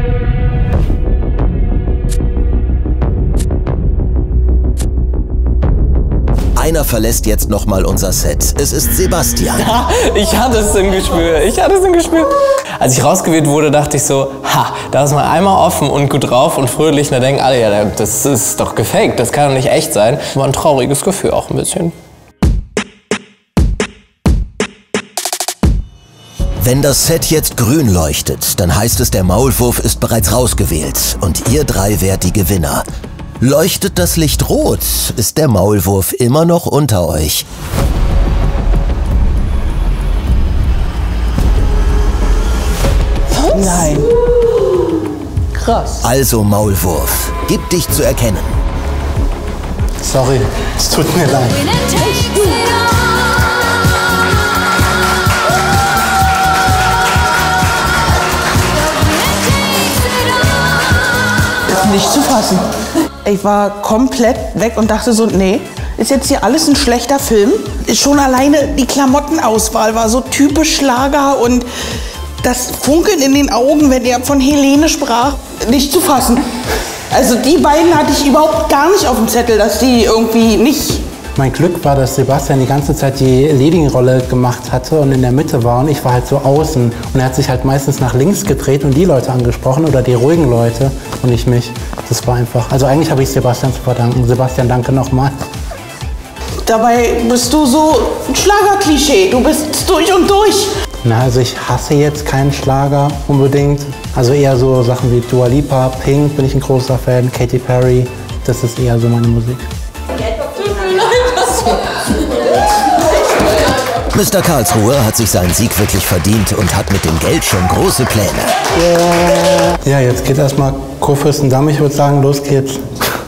Einer verlässt jetzt nochmal unser Set. Es ist Sebastian. Ich hatte es im Gespür. Ich hatte es im Gespür. Als ich rausgewählt wurde, dachte ich so, ha, da ist man einmal offen und gut drauf und fröhlich. Da denken alle, ja, das ist doch gefaked, das kann doch nicht echt sein. War ein trauriges Gefühl auch ein bisschen. Wenn das Set jetzt grün leuchtet, dann heißt es, der Maulwurf ist bereits rausgewählt und ihr drei wärt die Gewinner. Leuchtet das Licht rot, ist der Maulwurf immer noch unter euch. Nein. Krass. Also Maulwurf, gib dich zu erkennen. Sorry, es tut mir leid. Nicht zu fassen. Ich war komplett weg und dachte so, nee, ist jetzt hier alles ein schlechter Film? Schon alleine die Klamottenauswahl war so typisch Schlager und das Funkeln in den Augen, wenn er von Helene sprach, nicht zu fassen. Also die beiden hatte ich überhaupt gar nicht auf dem Zettel, dass die irgendwie nicht Mein Glück war, dass Sebastian die ganze Zeit die Leading-Rolle gemacht hatte und in der Mitte war und ich war halt so außen. Und er hat sich halt meistens nach links gedreht und die Leute angesprochen oder die ruhigen Leute und nicht mich. Das war einfach. Also eigentlich habe ich Sebastian zu verdanken. Sebastian, danke nochmal. Dabei bist du so ein Schlagerklischee. Du bist durch und durch. Na, also ich hasse jetzt keinen Schlager unbedingt. Also eher so Sachen wie Dua Lipa, Pink bin ich ein großer Fan, Katy Perry. Das ist eher so meine Musik. Mr. Karlsruhe hat sich seinen Sieg wirklich verdient und hat mit dem Geld schon große Pläne. Ja, jetzt geht erstmal Kurfürstendamm. Ich würde sagen, los geht's.